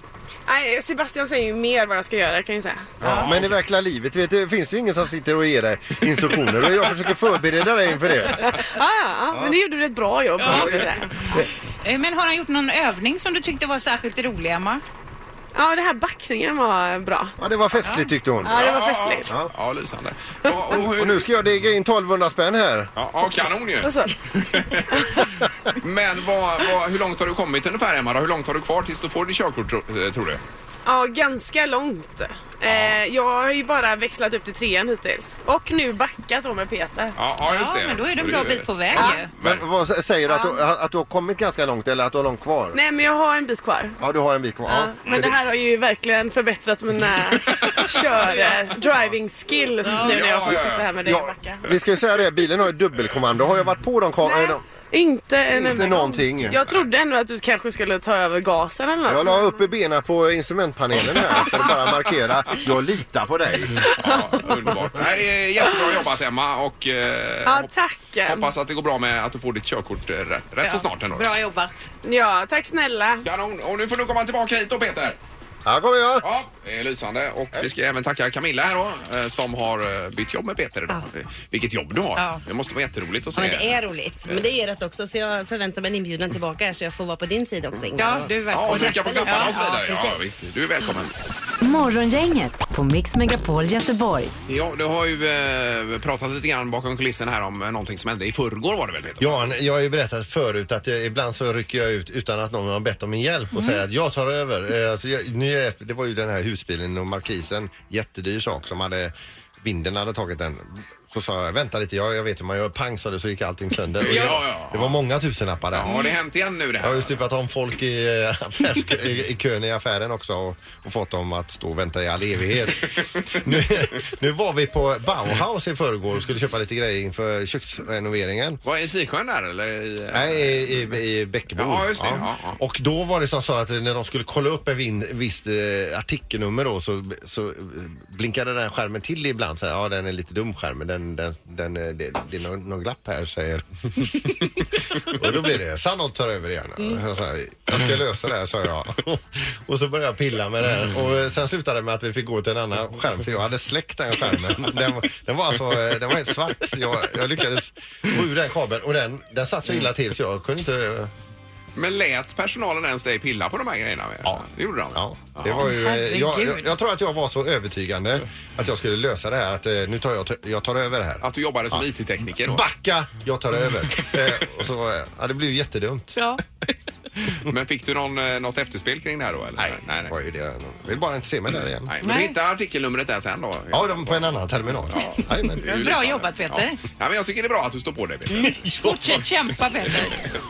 Nej, Sebastian säger ju mer vad jag ska göra kan jag säga. Ja, men i verkliga livet vet du, finns det ju ingen som sitter och ger dig instruktioner. Och jag försöker förbereda dig inför det. Ja, ja, ja, men det gjorde du ett bra jobb. måste jag säga. Eh, Men har han gjort någon övning som du tyckte var särskilt rolig Emma? Ja, det här backningen var bra. Ja, det var festligt tyckte hon. Ja, det var festligt. Ja, ja lysande. Och nu ska jag dega in 1200 spänn här. Ja, ja kanon ju. Och så. Men vad, vad, hur långt har du kommit ungefär Emma? Då? Hur långt har du kvar tills du får ditt körkort tro, eh, tror du? Ja, ganska långt. Eh, jag har ju bara växlat upp till trean hittills. Och nu backat då med Peter. Ja, ja just det. Så väg ju. Men vad sä- säger du? Att du, Ja. att du har kommit ganska långt eller att du har långt kvar? Nej, men jag har en bit kvar. Ja, du har en bit kvar. Ja, men det här har ju verkligen förbättrat mina kör, eh, driving skills nu när jag får sitta här med dig och backa. Vi ska ju säga det, bilen har ju dubbelkommando. Har jag varit på dem? Kom, Nej, de, Inte en inte enda någonting. gång. Jag trodde ändå att du kanske skulle ta över gasen eller något. Jag la uppe benen på instrumentpanelen här för att bara markera. Jag litar på dig. Underbart. Nej, det är jättebra jobbat Emma och eh, Ja, tack. hoppas att det går bra med att du får ditt körkort eh, rätt, rätt så snart ändå. jobbat. Ja, tack snälla. Kanon. Och nu får du komma tillbaka hit då Peter. Här kommer jag. Ja, det är lysande. Och vi ska även tacka Camilla här då, eh, som har eh, bytt jobb med Peter idag. Eh, Vilket jobb du har. Ja. Det måste vara jätteroligt att se. Ja, men det är roligt. Men det är rätt också så jag förväntar mig en inbjudan tillbaka här så jag får vara på din sida också Ingmar. Ja, du är Ja, och trycka på knapparna och så vidare. precis. Ja, visst. Du är välkommen. Morgongänget på Mix Megapol Göteborg. Ja, du har ju eh, pratat lite grann bakom kulissen här om eh, någonting som hände i förrgår var det väl Peter? Ja, jag har ju berättat förut att jag, ibland så rycker jag ut utan att någon har bett om min hjälp och Mm. säger att jag tar över. Eh, Alltså, jag, nu är, det var ju den här husbilen och markisen, jättedyr sak som hade, vinden hade tagit den. Så sa jag, vänta lite, jag, jag vet hur man gör. Pang sa det så gick allting sönder. Och det- Ja, ja. Det var många tusenlappar där. Har det hänt igen nu det Jag har här? ju stupat om folk i, eh, affärs- i, i kön i affären också och, och fått dem att stå och vänta i all evighet. nu, nu var vi på Bauhaus i förrgår och skulle köpa lite grejer inför köksrenoveringen. Var i Sisjön där eller? I, Nej, i, i, i Bäckebo. Ja, just det. Ja, ja. Och då var det som så att när de skulle kolla upp en vin, visst eh, artikelnummer då så, så eh, blinkade den här skärmen till ibland. Så här, ja, den är lite dum skärmen. Den, den, den, eh, det, det är någon, någon glapp här, säger och då blir det Sanot tar över igen. Mm. Jag, sa, jag ska lösa det här, sa jag. Och så började jag pilla med det. Mm. här. Och eh, sen slutade det med att vi fick gå till en annan skärm för jag hade släckt den skärmen. Den, den var alltså, eh, den var helt svart. Jag, jag lyckades få ur den kabeln och den, den satt så illa till så jag kunde inte... eh, Men lät personalen ens dig pilla på de här grejerna? Ja. Det gjorde de? Ja. Det var ju, eh, jag, jag, jag tror att jag var så övertygande att jag skulle lösa det här att eh, nu tar jag, jag tar över det här. Att du jobbade som IT-tekniker då? Backa! Jag tar över. Eh, och så, eh, ja, det blev ju jättedumt. Ja. Men fick du någon, eh, något efterspel kring det här då? Eller? Nej, nej, nej. Var ju det. vill bara inte se mig där igen. Nej, men du Nej. hittade artikelnumret där sen då? Ja, de på en annan terminal. Ja. Bra jobbat Peter. Ja. ja, men jag tycker det är bra att du står på dig Peter. Fortsätt kämpa Peter.